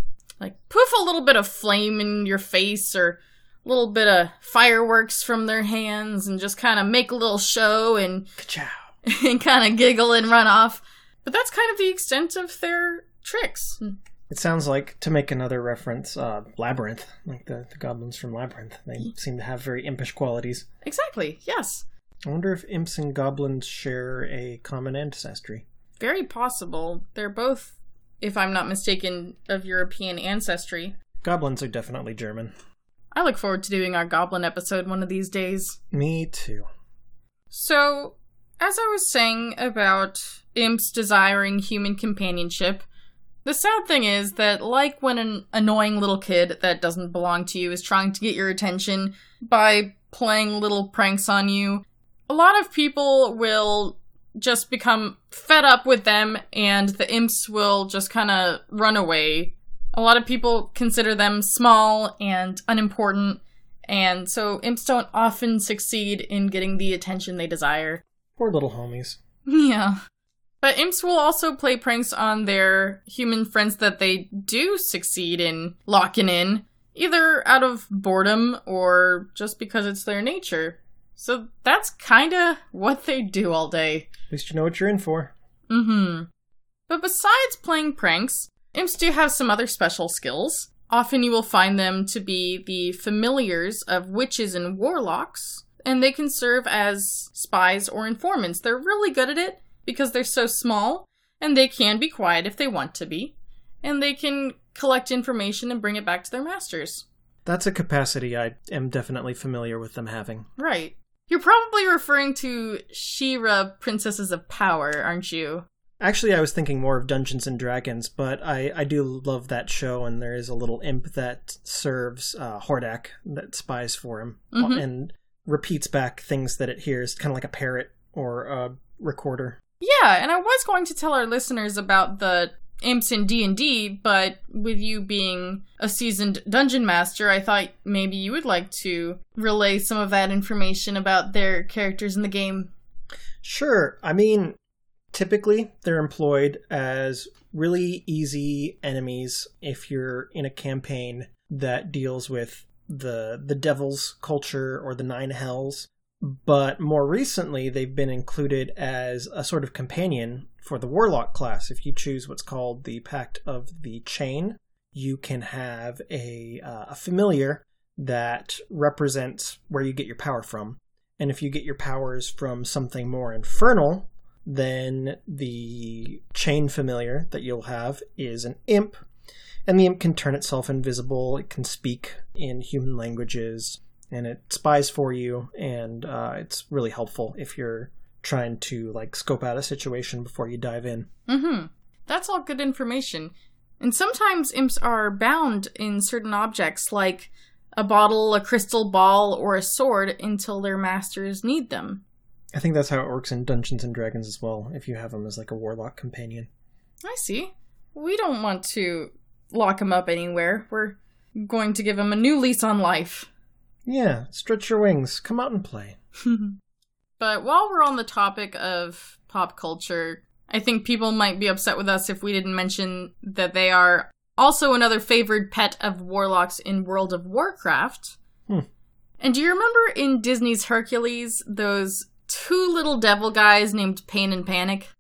like poof a little bit of flame in your face or a little bit of fireworks from their hands and just kind of make a little show and and kind of giggle and run off. But that's kind of the extent of their tricks. It sounds like, to make another reference, uh, Labyrinth, like the, the goblins from Labyrinth. They seem to have very impish qualities. Exactly, yes. I wonder if imps and goblins share a common ancestry. Very possible. They're both, if I'm not mistaken, of European ancestry. Goblins are definitely German. I look forward to doing our goblin episode one of these days. Me too. So, as I was saying about imps desiring human companionship, the sad thing is that, like when an annoying little kid that doesn't belong to you is trying to get your attention by playing little pranks on you, a lot of people will just become fed up with them and the imps will just kind of run away. A lot of people consider them small and unimportant, and so imps don't often succeed in getting the attention they desire. Poor little homies. Yeah. But imps will also play pranks on their human friends that they do succeed in locking in, either out of boredom or just because it's their nature. So that's kinda what they do all day. At least you know what you're in for. Mm hmm. But besides playing pranks, imps do have some other special skills. Often you will find them to be the familiars of witches and warlocks, and they can serve as spies or informants. They're really good at it because they're so small, and they can be quiet if they want to be, and they can collect information and bring it back to their masters. That's a capacity I am definitely familiar with them having. Right. You're probably referring to She-Ra Princesses of Power, aren't you? Actually, I was thinking more of Dungeons and Dragons, but I, I do love that show, and there is a little imp that serves uh, Hordak that spies for him Mhm. and repeats back things that it hears, kind of like a parrot or a recorder. Yeah, and I was going to tell our listeners about the imps in D&D, but with you being a seasoned dungeon master, I thought maybe you would like to relay some of that information about their characters in the game. Sure. I mean, typically they're employed as really easy enemies if you're in a campaign that deals with the the devil's culture or the nine hells. But more recently, they've been included as a sort of companion for the warlock class. If you choose what's called the Pact of the Chain, you can have a uh, a familiar that represents where you get your power from. And if you get your powers from something more infernal, then the chain familiar that you'll have is an imp. And the imp can turn itself invisible, it can speak in human languages, and it spies for you, and uh, it's really helpful if you're trying to like scope out a situation before you dive in. Mm-hmm. That's all good information. And sometimes imps are bound in certain objects, like a bottle, a crystal ball, or a sword, until their masters need them. I think that's how it works in Dungeons and Dragons as well, if you have them as like a warlock companion. I see. We don't want to lock him up anywhere. We're going to give him a new lease on life. Yeah, stretch your wings, come out and play. but while we're on the topic of pop culture, I think people might be upset with us if we didn't mention that they are also another favored pet of warlocks in World of Warcraft. Hmm. And do you remember in Disney's Hercules those two little devil guys named Pain and Panic?